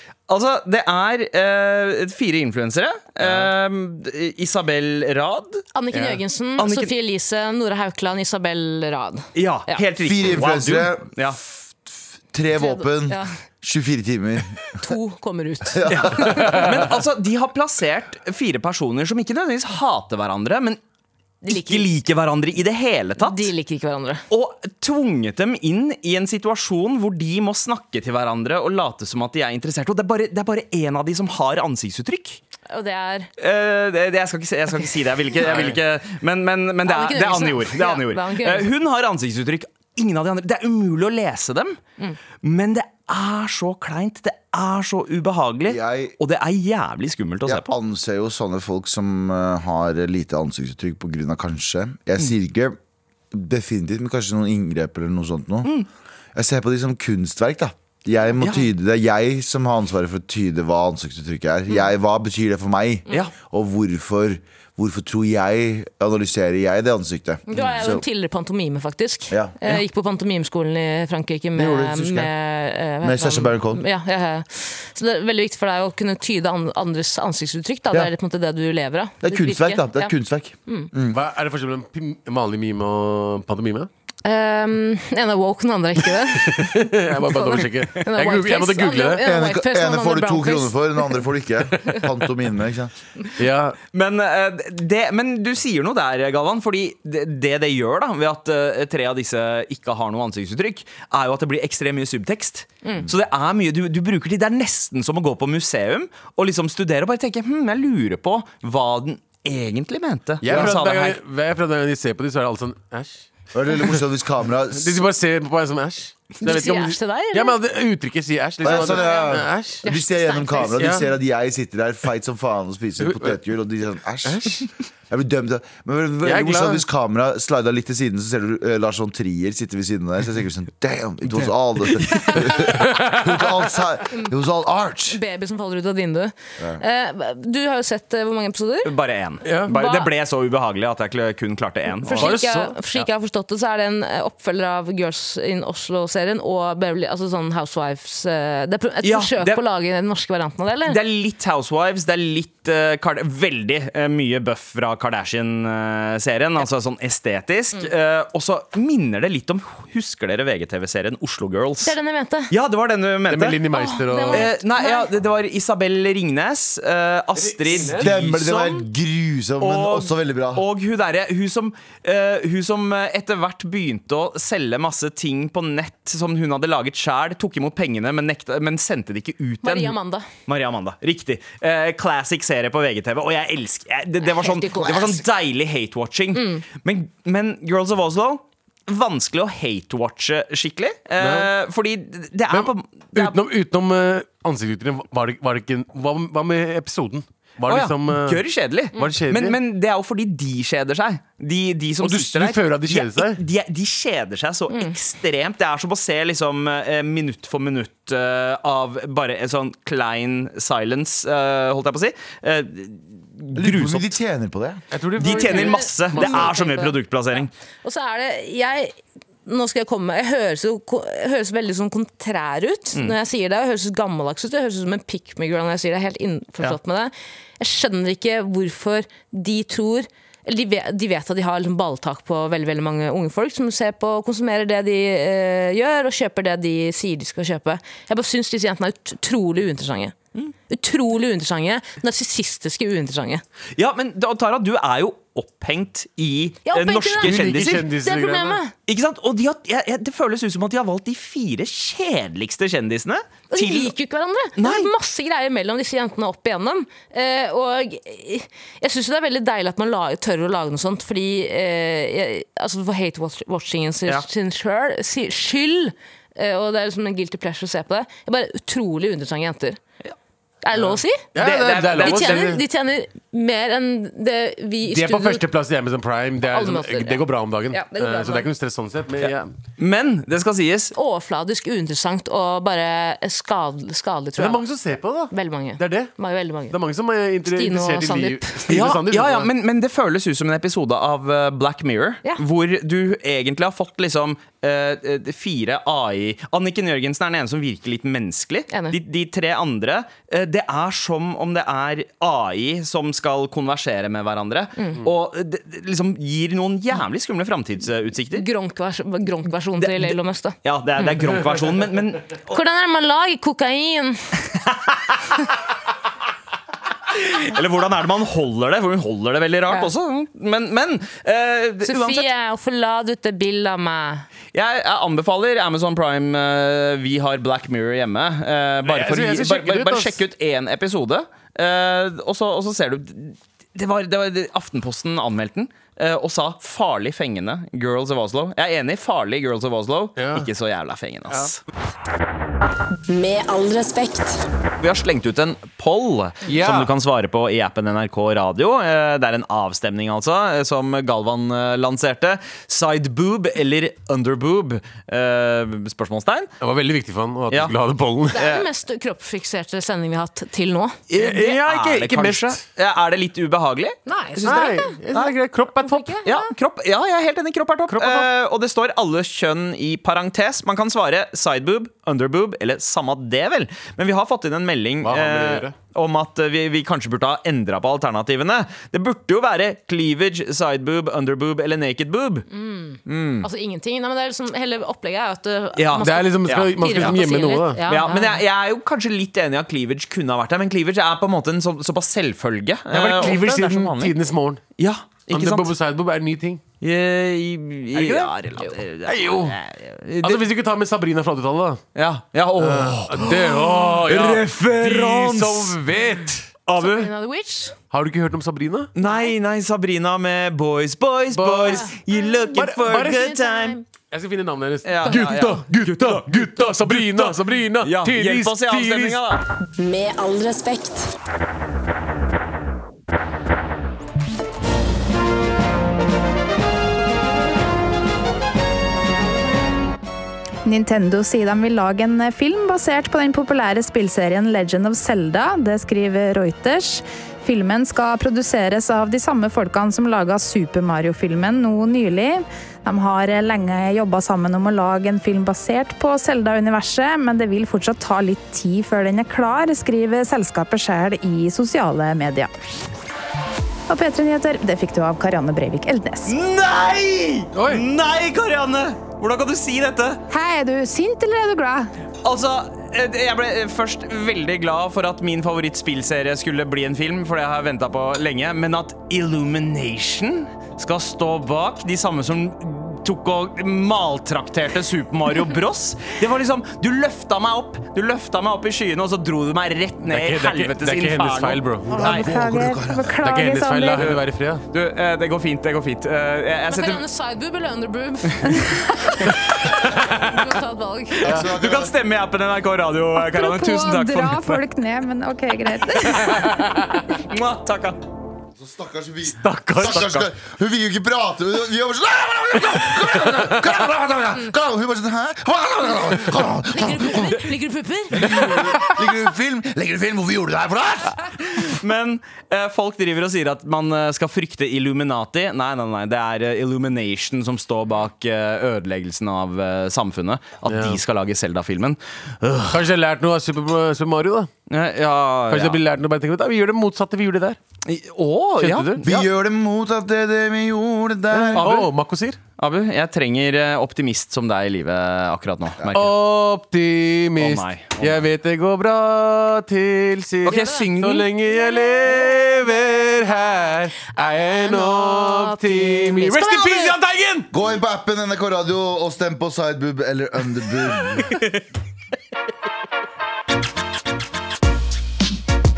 Altså, det er eh, fire influensere. Eh, Isabel Rad. Anniken Jørgensen, Anniken- Sofie Elise, Nora Haukeland, Isabel Rad. Ja, Ja. helt riktig. Fire Wow, du- influensere. Ja. Tre våpen, Ja. 24 timer. To kommer ut. Men altså, de har plassert fire personer som ikke nødvendigvis hater hverandre, men De ikke liker, liker hverandre i det hele tatt. de liker ikke hverandre. Og tvunget dem inn i en situasjon hvor de må snakke til hverandre og late som at de er interessert. Og det er bare- det er bare én av de som har ansiktsuttrykk. Og det er Eh, det, det, jeg, skal ikke, si- jeg skal ikke si det. Jeg vil ikke, jeg vil ikke Men, men, men det, Anniken er, det er Jørgensen. Anne Jord. Det er Anne Ja, Jord. det er Anniken Eh, Jørgensen. hun har ansiktsuttrykk. Ingen av de andre. Det er umulig å lese dem. Men det er så kleint. Det er så ubehagelig. Jeg- Og det er jævlig skummelt å se Jeg på. anser jo sånne folk som eh, har lite ansiktsuttrykk på grunn av kanskje Mm. Jeg sier ikke definitivt, men kanskje noen inngrep eller noe sånt noe. Jeg ser på de som kunstverk, da. Jeg må Mm. Ja. tyde Det er jeg som har ansvaret for å tyde hva ansiktsuttrykket er. Jeg, hva betyr det for meg? Mm. Ja. Og hvorfor, hvorfor tror jeg Analyserer jeg det ansiktet? Du er jo Så- en tidligere pantomime, faktisk. Ja. Jeg gikk på pantomimeskolen i Frankrike med gjorde du, husker jeg. eh, hva Med heter han? Sacha Baron Cohen. Ja, ja, ja. Så det er veldig viktig for deg å kunne tyde an- andres ansiktsuttrykk. Da. Ja. Det er på en måte det du lever av. det er Ditt kunstverk, virke. da. Det er Ja. kunstverk. Hva er det forskjell mellom pim- vanlig mime og pantomime? Ehm, den ene er woke, den andre er ikke det. Jeg bare, bare dobbeltsjekker. Jeg, Den er googler- jeg måtte whiteface, google den andre- det. den er Ene, whiteface, den ene andre får du er to brownface. kroner for, den andre får du ikke. Pantomime. ikke sant? Ja, Men, eh, det, men du sier noe der, Galvan. Fordi det det, det gjør, da ved at eh, tre av disse ikke har noe ansiktsuttrykk, er jo at det blir ekstremt mye subtekst. Så det er mye du, du bruker tid. Det er nesten som å gå på museum og liksom studere og bare tenke hm, jeg lurer på hva den egentlig mente. jeg når han sa prøver at hver det her». gang- hver- jeg prøver at hver gang de ser på dem, så er det alle sånn æsj. Det var veldig morsomt hvis kamera De de bare ser på meg som æsj. Så jeg vet ikke om sier æsj til deg, eller? Ja, men at Uttrykket sier æsj. Ja, Liksom, sånn, ja. at- Æsj. De ser gjennom kameraet, de Ja. ser at jeg sitter der feit som faen og spiser potetgull, og de er sånn æsj. Jeg blir dømt av Men det var Jeg er veldig morsomt glad. sånn hvis kameraet slida litt til siden, så ser du eh, Lars von Trier sitter ved siden av deg, så jeg tenker sånn damn, it was all the It was all, si- it was all art. Baby som faller ut av vinduet. Eh, du har jo sett eh, hvor mange episoder? Bare én. Ja. Bare, det Hva- ble så ubehagelig at jeg kl- kun klarte én. For Var det slik, jeg, så? for slik jeg har forstått det, så er det en eh, oppfølger av Girls in Oslo-serien og Beverly, altså sånn Housewives eh, Det er pro- et Ja, forsøk det- på å lage den norske varianten av det, eller? Det er litt Housewives, det er litt eh, Kard veldig eh, mye bøff fra Kardashian-serien. Altså sånn estetisk. Mm. eh, og så minner det litt om Husker dere VGTV-serien Oslo Girls? Det er den jeg mente. Ja, det var den du Det er mente. med Linni Meister Åh, det og var- Eh, nei, ja, det, det var Isabel Ringnes, eh, Astrid Stemmer det, det var Dyson, helt grusomt, men også veldig bra. Og hun derre hun, som, eh, hun som eh, etter hvert begynte å selge masse ting på nett som hun hadde laget sjæl, tok imot pengene, men, nekta, men sendte det ikke ut igjen. Maria Amanda. Maria Amanda, Riktig. Eh, classic serie på VGTV. Og jeg elsker jeg, det, det, var sånn, det Helt ikonisk. var sånn deilig hate-watching. Men, men Girls of Oslo Vanskelig å hate-watche skikkelig. Eh, fordi det er på Men det er, utenom, utenom eh, ansiktsuttrykket, var det, var det ikke Hva, hva med episoden? Var Å det ja, liksom eh, Gørr kjedelig. Var det kjedelig? Men, men det er jo fordi de kjeder seg. De, de som Og du- sitter du der, føler at de er- kjeder seg? De, er- de kjeder seg så ekstremt. Det er som å se liksom, eh, minutt for minutt eh, av bare en sånn klein silence, eh, holdt jeg på å si. Eh, Lurer på hvor mye grusomt. de tjener på det. jeg tror det De var- tjener masse. Det er så mye produktplassering. Og så er det jeg, Nå skal jeg komme med Jeg høres, jo, ko- jeg høres veldig sånn kontrær ut Mm. når jeg sier det. Jeg høres gammeldags ut. Jeg høres ut som en pick me girl når jeg sier det. Jeg er helt innforstått med det. Jeg skjønner ikke hvorfor de tror eller de vet, de vet at de har liksom balltak på veldig veldig mange unge folk som ser på og konsumerer det de eh, gjør, og kjøper det de sier de skal kjøpe. Jeg bare syns disse jentene er ut- utrolig uinteressante. Mm. Utrolig uinteressante. Narsissistiske uinteressante. Ja, men da, Tara, du er jo opphengt i Jeg er opphengt i eh, norske det. Du liker kjendiser. kjendiser. Det er problemet! Ikke sant? Og de har, jeg, jeg, det føles ut som at de har valgt de fire kjedeligste kjendisene. Og de Til, liker jo ikke hverandre. Nei. Det er masse greier mellom disse jentene opp igjennom. Eh, og jeg syns det er veldig deilig at man la, tør å lage noe sånt, fordi eh, jeg, altså For hate-watchingen sin, Ja. sin sjøl- si- skyld, eh, og det er liksom en guilty pleasure å se på det, det er bare utrolig uinteressante jenter. Er det lov å si? Ja, det, det, er De lov De å tjener, si. de tjener mer enn det vi i De er på studio- førsteplass i Amazon Prime. Det, På er, alle sånn- måter, det går bra om dagen. Ja, det går bra Eh, om så det er ikke noe stress sånn sett. Men, ja. men det skal sies, Overfladisk, uinteressant og bare skadelig, skadelig Det tror er jeg. mange som ser på det, da. Veldig mange. Det er det. Veldig mange. Det er mange som er inter- Stine og interessert i Sandeep. liv. Stine og ja, Sandeep, ja, ja, sånn. men, men det føles ut som en episode av eh, Black Mirror. Ja. Hvor du egentlig har fått liksom eh, eh, fire AI Anniken Jørgensen er den ene som virker litt menneskelig. Enig. De, de tre andre eh, det er som om det er AI som skal konversere med hverandre. Mm. Og det, det liksom gir noen jævlig skumle framtidsutsikter. Gronk-vers- Gronk-versjon til Elon Musk, da. Ja, det er, det er Gronk-versjonen, men, men Hvordan er det man lager kokain? Eller hvordan er det man holder det? For hun holder det veldig rart Ja. også. Men, men eh, uansett. Sofie, hvorfor la du ut det bildet av meg? Jeg, jeg anbefaler Amazon Prime. eh, vi har Black Mirror hjemme. eh, bare jeg for å skal- jeg gi- skal bare, sjekke det bare, ut, bare ass. sjekk ut én episode, eh, og, så, og så ser du det var, det var det- Aftenposten anmeldte den eh, og sa 'farlig fengende Girls of Oslo'. Jeg er enig, farlig Girls of Oslo. Ja. Ikke så jævla fengende, ass. Med all respekt. Vi har slengt ut en poll Ja. som du kan svare på i appen NRK Radio. Eh, Det er en avstemning, altså, eh, som Galvan eh, lanserte. Sideboob eller underboob? Eh, Spørsmålstegn. Det var veldig viktig for han at Ja. du skulle ha den pollen. Det er den mest kroppsfikserte sendingen vi har hatt til nå. Eh, det Ja, ikke- er det ikke kanskje. Eh, Er det litt ubehagelig? Nei, jeg synes det Nei, er jeg synes det er greit. Kropp er topp. ikke. Ja, kropp, ja, jeg er helt enig. Kropp er topp. Kropp er topp. Eh, og det står alle kjønn i parentes. Man kan svare sideboob, underboob eller samme det, vel. Men vi har fått inn en melding Hva har med det å eh, gjøre? om at eh, vi, vi kanskje burde ha endra på alternativene. Det burde jo være cleavage, sideboob, underboob eller naked boob. Mm. Altså ingenting. Nei, men det er liksom, hele opplegget er jo at uh, Ja, man Det er liksom, skal, Ja. Man skal liksom pirre på gjemme siden noe, litt. da. Ja, Ja, ja. men jeg, jeg er jo kanskje litt enig i at cleavage kunne ha vært der, men cleavage er på en måte en så, såpass selvfølge. Det har vært eh, kliver ofte. Det er som siden vanlig. tidenes morgen. Ja, ikke Underboob sant? og sideboob er en ny ting. I, Eh, i, i, ja, relativt- Jo. Altså Hvis Altså- du ikke tar med Sabrina fra 80-tallet, da. Ja, Eh, ja, åh. Det, å, ja. Referans! De som vet! Abu? Sabrina the Witch. Har du ikke hørt om Sabrina? Nei, nei, Sabrina med Boys, boys, boys. You looking Bare- for bare- a good time. Jeg skal finne navnet hennes. Ja, gutta, ja, ja. gutta, gutta! Sabrina, Sabrina! Ja, tidvis, hjelp oss i tidvis. avstemninga, da. Med all respekt. Nintendo sier de vil lage en eh, film basert på den populære spillserien Legend of Zelda. Det skriver Reuters. Filmen skal produseres av de samme folkene som laga Super Mario-filmen nå nylig. De har eh, lenge jobba sammen om å lage en film basert på Zelda-universet, men det vil fortsatt ta litt tid før den er klar, skriver selskapet sjøl i sosiale medier. Og P3 Nyheter, det fikk du av Karianne Breivik Eldnes. Nei! Oi. Nei, Karianne! Hvordan kan du si dette? Hei, er du sint eller er du glad? Altså, eh, jeg ble først veldig glad for at min favorittspillserie skulle bli en film, for det har jeg venta på lenge, men at Illumination skal stå bak de samme som tok og maltrakterte Super Mario Bros. Det var liksom Du løfta meg opp Du løfta meg opp i skyene, og så dro du meg rett ned i Det er ikke- det er ikke- helvetes det er ikke hennes inferno. feil, bro. Nei, Det Beklager, er ikke beklager hennes feil. La Sander. henne være i fred. du, eh, det går fint. Det går fint. Eh, Jeg, jeg Kan jeg setter nevne sideboob eller underboob? du kan ta et valg. Du kan stemme i appen NRK Radio, eh, Karianne. Tusen takk Apropos dra for folk ned, men ok, greit. Mwah, takk, ja. Så stakkars vi Stakkars, stakkars. stakkars. Hun vil jo ikke prate. Hun vi var bare sånn Hun bare sånn Hæ? Ligger du pupper? Ligger du pupper? Legger du ut film? Legger du ut film? Hvorfor gjorde du det her for deg? Men eh, folk driver og sier at man eh, skal frykte Illuminati. Nei, nei, nei, det er eh, Illumination som står bak eh, ødeleggelsen av eh, samfunnet. At de skal lage Selda-filmen. Kanskje jeg har lært noe av Super, Super Mario? Ja, da ja, Kanskje Eh, ja. jeg blir lært noe bare tenker, «Vet du, Vi gjør det motsatte. Vi gjør det der. I- Å, Kjente ja. du? Vi gjør det mot at det, det vi gjorde der. Å, Abu? Makosir. Abu, jeg trenger eh, optimist som deg i livet akkurat nå. merker jeg. Optimist. Å nei, å nei. Jeg vet det går bra til sist. Ok, syng Så den. lenge jeg lever her, er jeg en optimist. Rest in peace, Jahn Teigen! Gå inn på appen NRK Radio og stem på sideboob eller underboob.